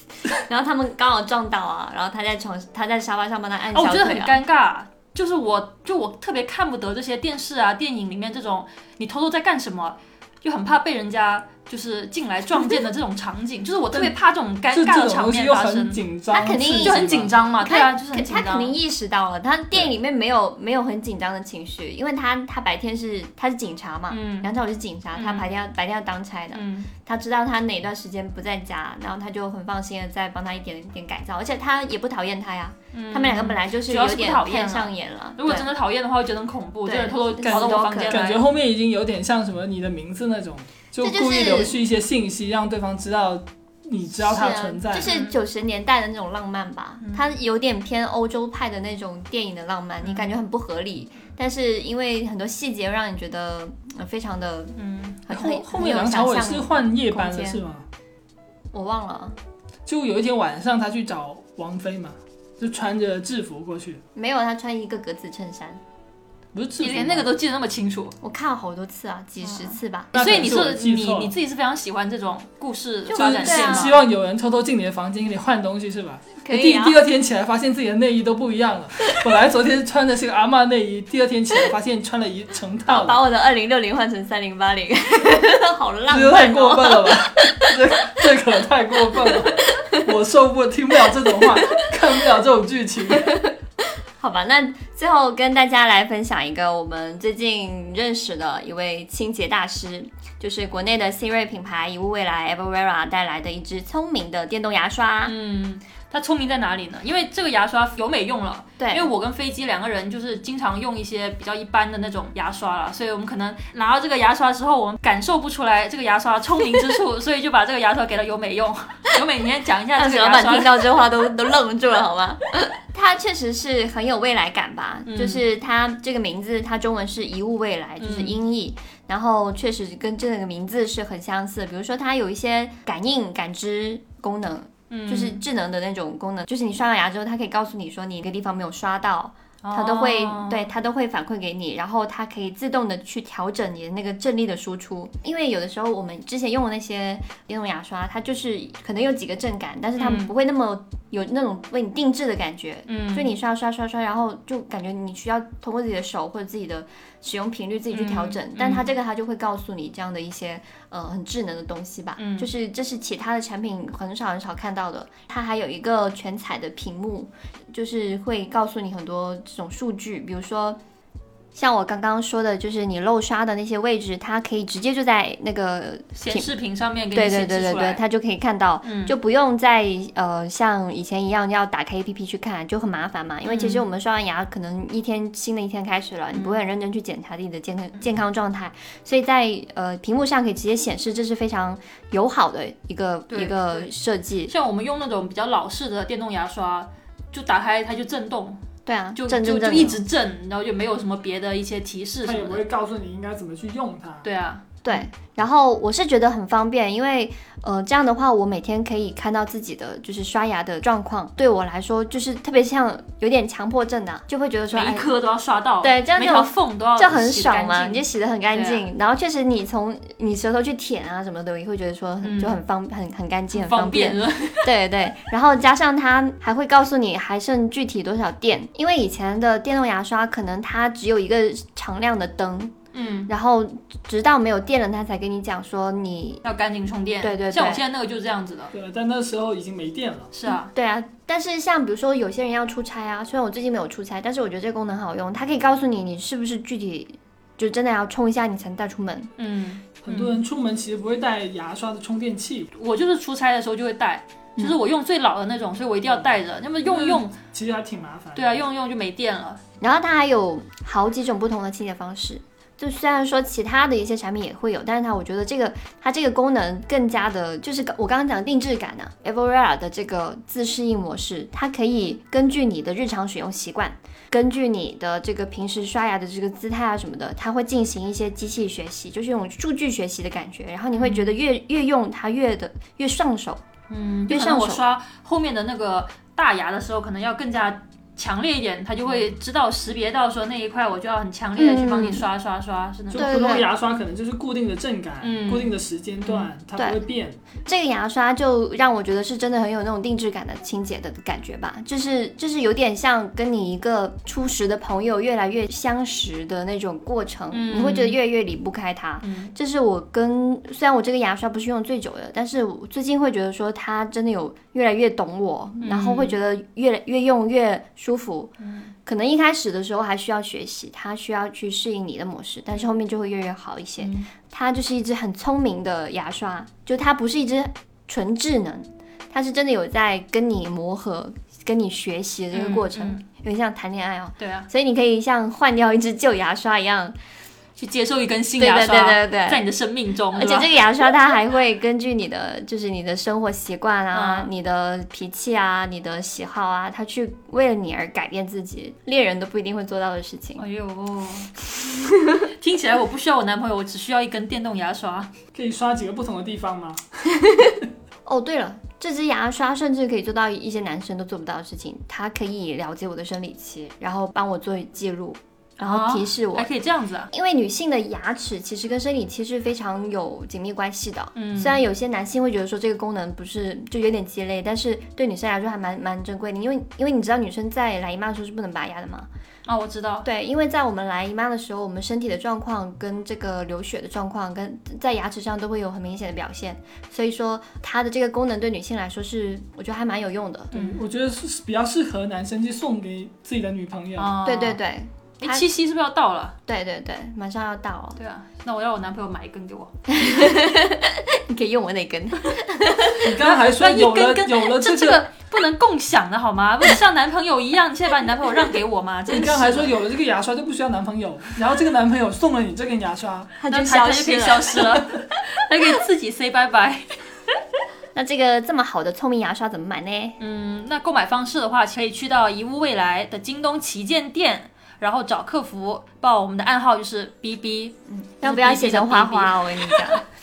然后他们刚好撞到啊，然后他在床，他在沙发上帮他按哦，我小觉腿得很啊。尴尬，就是我就我特别看不得这些电视啊、电影里面这种你偷偷在干什么，就很怕被人家就是进来撞见的这种场景，就是我特别怕这种尴这尬的这种场东西面又发很生，紧张，他肯定刺激就很紧嘛。张嘛，对啊，他就是很紧他肯张定。意识到了，他电影里面没有没有很紧张的情绪，因为他他白天是他是警察嘛，嗯梁朝伟是警察，嗯他白天要白天要当差的，嗯，他知道他哪段时间不在家，然后他就很放心的在帮他一点一点改造，而且他也不讨厌他呀，嗯他们两个本来就是主要有是不点讨厌看了上眼了，如果对真的讨厌的话，会觉得很恐怖，对就是偷偷感跑到觉我房间感感觉来。后面已经有点像什么你的名字那种，就这就是故意留去一些信息，让对方知道你知道他的存在。是啊、就是嗯九十年代的那种浪漫吧，它有点偏欧洲派的那种电影的浪漫，你嗯感觉很不合理，但是因为很多细节让你觉得呃非常的 嗯，很哎后很后很面有梁想朝伟象是力换夜班空了间是吗？我忘了，就有一天晚上他去找王菲嘛，就穿着制服过去，没有他穿一个格子衬衫，不是制服你吗，连那个都记得那么清楚，我看了好多次啊，几十次吧。那可所以能你是我是记你错了你自己是非常喜欢这种故事就发就展是对线啊希吗？希望有人偷偷进你的房间给你换东西是吧？可以第啊第二天起来发现自己的内衣都不一样 了，本来昨天穿的是个阿嬷内衣，第二天起来发现穿了一成套把了，我的二零六零换成三零八零， 好浪这个太漫过哦！分了吧？这这可太过分了，我受不听不了这种话，看不了这种剧情。好吧，那最后跟大家来分享一个我们最近认识的一位清洁大师，就是国内的新锐品牌一物未来 Evera 带来的一支聪明的电动牙刷。嗯，它聪明在哪里呢？因为这个牙刷有美用了，因为对，我跟飞机两个人就是经常用一些比较一般的那种牙刷了，所以我们可能拿到这个牙刷之后，我们感受不出来这个牙刷聪明之处， 所以就把这个牙刷给了尤美用。 尤美，你先讲一下当这时个老牙板刷听。到这话都都愣住了，好 吗？它确实是很有未来感吧，嗯就是它这个名字，它中文是一物未来，就是音译，然后确实跟这个名字是很相似。比如说，它有一些感应、感知功能，嗯就是智能的那种功能，就是你刷完牙之后，它可以告诉你说你一个地方没有刷到，它都会、哦对它都会反馈给你，然后它可以自动的去调整你的那个振力的输出。因为有的时候我们之前用的那些电动牙刷，它就是可能有几个震感，但是它嗯不会那么有那种为你定制的感觉。嗯，就你刷刷刷刷，然后就感觉你需要通过自己的手或者自己的使用频率自己去调整，嗯但它嗯这个它就会告诉你这样的一些呃很智能的东西吧，嗯就是这是其他的产品很少很少看到的。它还有一个全彩的屏幕，就是会告诉你很多这种数据，比如说。像我刚刚说的，就是你漏刷的那些位置，它可以直接就在那个显示屏上面给对你显对示出来。对对对，它就可以看到，嗯就不用再呃像以前一样要打开 APP 去看，就很麻烦嘛。因为其嗯实我们刷完牙，可能一天新的一天开始了，你不会很认真去检查自己的健嗯康健康状态，所以在呃屏幕上可以直接显示，这是非常友好的一个对一个对设计。像我们用那种比较老式的电动牙刷，就打开它就震动，对啊，就正就正就正一直震，然后就没有什么别的一些提示他什也啊不么的。会告诉你应该怎么去用它。对啊，对，然后我是觉得很方便，因为呃这样的话，我每天可以看到自己的就是刷牙的状况，对我来说就是特别像有点强迫症的、就会觉得说每哎一颗都要刷到，对这样每就条缝都要这很哦洗得爽嘛，干你净啊就洗得很干净，然后确实你从你舌头去舔啊什么的，也会觉得说很、嗯就很方很很干净，很方便。便对对，然后加上它还会告诉你还剩具体多少电，因为以前的电动牙刷可能它只有一个常亮的灯， 嗯。然后直到没有电了，它才跟你讲说你要赶紧充电。对对对像我现在那个就是这样子的。对，但那时候已经没电了。是啊，对啊，但是像比如说有些人要出差啊，虽然我最近没有出差，但是我觉得这个功能好用，它可以告诉你你是不是具体就真的要冲一下你才能带出门。嗯，很多人出门其实不会带牙刷的充电器，我就是出差的时候就会带，就是嗯我用最老的那种，所以我一定要带着。那么用用，啊其实还挺麻烦。对啊，，用用就没电了。然后它还有好几种不同的清洁方式，就虽然说其他的一些产品也会有，但是它我觉得这个它这个功能更加的，就是我刚刚讲的定制感呢、e v o r a 的这个自适应模式，它可以根据你的日常使用习惯，根据你的这个平时刷牙的这个姿态啊什么的，它会进行一些机器学习，就是那种数据学习的感觉，然后你会觉得越越用它越的越上手，嗯，就越可上能我手刷后面的那个大牙的时候，可能要更加强烈一点，它就会知道识别到说那一块，我就要很强烈的去帮你嗯刷刷刷，是那就种。对普通的对牙刷可能就是固定的震感，嗯固定的时间段，嗯它不会变。这个牙刷就让我觉得是真的很有那种定制感的清洁的感觉吧，就是就是有点像跟你一个初识的朋友越来越相识的那种过程，嗯你会觉得越来越离不开它。嗯这是我跟虽然我这个牙刷不是用最久的，但是我最近会觉得说它真的有越来越懂我，然后嗯会觉得越来越用越舒服。可能一开始的时候还需要学习，它需要去适应你的模式，但是后面就会越来越好一些。嗯它就是一支很聪明的牙刷，就它不是一支纯智能，它是真的有在跟你磨合、跟你学习的这个过程，嗯有点像谈恋爱哦。对啊，所以你可以像换掉一支旧牙刷一样，去接受一根新对牙对刷，对对对在你的生命中，而且对吧这个牙刷它还会根据你的，就是你的生活习惯啊、嗯你的脾气啊、你的喜好啊，它去为了你而改变自己，猎人都不一定会做到的事情。哎呦， 听起来我不需要我男朋友，我只需要一根电动牙刷。可以刷几个不同的地方吗？哦，对了，这支牙刷甚至可以做到一些男生都做不到的事情，它可以了解我的生理期，然后帮我做记录，然后提示我。啊还可以这样子啊？因为女性的牙齿其实跟生理期是非常有紧密关系的，嗯虽然有些男性会觉得说这个功能不是就有点鸡肋，但是对女生来说还蛮蛮珍贵的，因为因为你知道女生在来姨妈的时候是不能拔牙的嘛，啊，我知道，对，因为在我们来姨妈的时候，我们身体的状况跟这个流血的状况，跟在牙齿上都会有很明显的表现，所以说它的这个功能对女性来说是，我觉得还蛮有用的。嗯我觉得是比较适合男生去送给自己的女朋友。啊，对对。对哎，七夕是不是要到了？对对对，马上要到哦了，对啊，那我要我男朋友买一根给我。 你可以用我那 根。你刚才说那一有了根根有了哎这这个，个不能共享的好 吗？不能像男朋友一样，你现在把 你男朋友让给我吗？真你是的刚才说有了这个牙刷就不需要男朋友，然后这个男朋友送了你这根牙刷，它那就他消就可以失消了。失了， 他可以自己 say 拜拜。那这个这么好的聪明牙刷怎么买呢？嗯，那购买方式的话，可以去到宜物未来的京东旗舰店，然后找客服报我们的暗号就是嗯 BB，要不要写成花花？我跟你讲，